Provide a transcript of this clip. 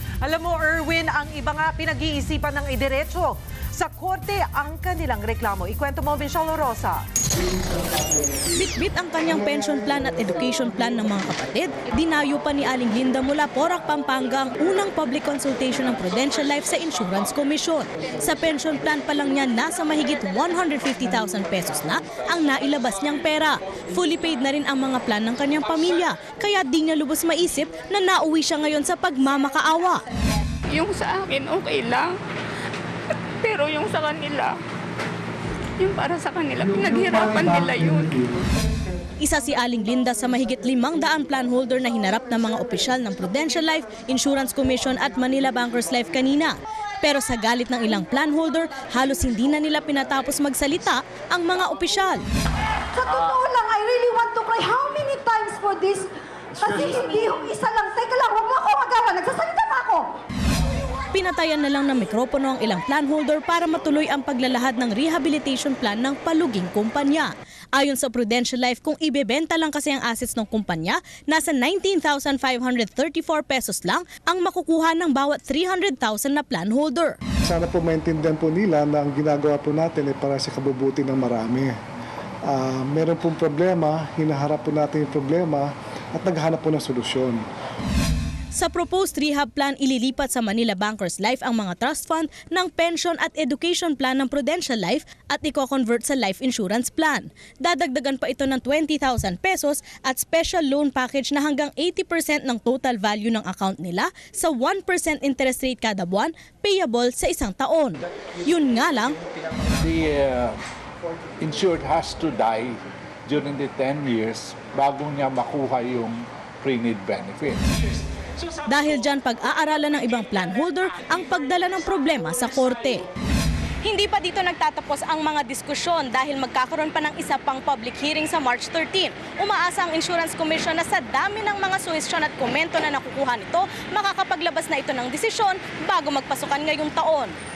Alam mo, Erwin, ang iba nga pinag-iisipan ng idiretso. Sa korte ang kanilang reklamo. Ikwento mo, Michelle Rosa. Bitbit ang kanyang pension plan at education plan ng mga kapatid. Dinayo pa ni Aling Linda mula Porac, Pampanga ang unang public consultation ng Prudential Life sa Insurance Commission. Sa pension plan pa lang niya, nasa mahigit 150,000 pesos na ang nailabas niyang pera. Fully paid na rin ang mga plan ng kanyang pamilya, kaya di niya lubos maisip na nauwi siya ngayon sa pagmamakaawa. Yung sa akin, okay lang. Pero yung sa kanila, yung para sa kanila, pinaghirapan nila yun. Isa si Aling Linda sa mahigit limang daan plan holder na hinarap ng mga opisyal ng Prudential Life, Insurance Commission at Manila Bankers Life kanina. Pero sa galit ng ilang plan holder, halos hindi na nila pinatapos magsalita ang mga opisyal. Sa totoo lang, I really want to cry. How many times for this? Kasi hindi yung isa lang. Teka lang, huwag Pinatayan na lang ng mikropono ang ilang plan holder para matuloy ang paglalahad ng rehabilitation plan ng paluging kumpanya. Ayon sa Prudential Life, kung ibebenta lang kasi ang assets ng kumpanya, nasa 19,534 pesos lang ang makukuha ng bawat 300,000 na plan holder. Sana po maintindihan po nila na ang ginagawa po natin ay para sa kabubuti ng marami. Ah, meron pong problema, hinaharap po natin yung problema at naghahanap po ng solusyon. Sa proposed rehab plan, ililipat sa Manila Bankers Life ang mga trust fund ng pension at education plan ng Prudential Life at iko-convert sa life insurance plan. Dadagdagan pa ito ng 20,000 pesos at special loan package na hanggang 80% ng total value ng account nila sa 1% interest rate kada buwan payable sa isang taon. Yun nga lang, the uh, insured has to die during the 10 years bago niya makuha yung pre-need benefit. Dahil dyan pag-aaralan ng ibang plan holder ang pagdala ng problema sa korte. Hindi pa dito nagtatapos ang mga diskusyon dahil magkakaroon pa ng isa pang public hearing sa March 13. Umaasa ang Insurance Commission na sa dami ng mga suwestyon at komento na nakukuha nito, makakapaglabas na ito ng desisyon bago magpasukan ngayong taon.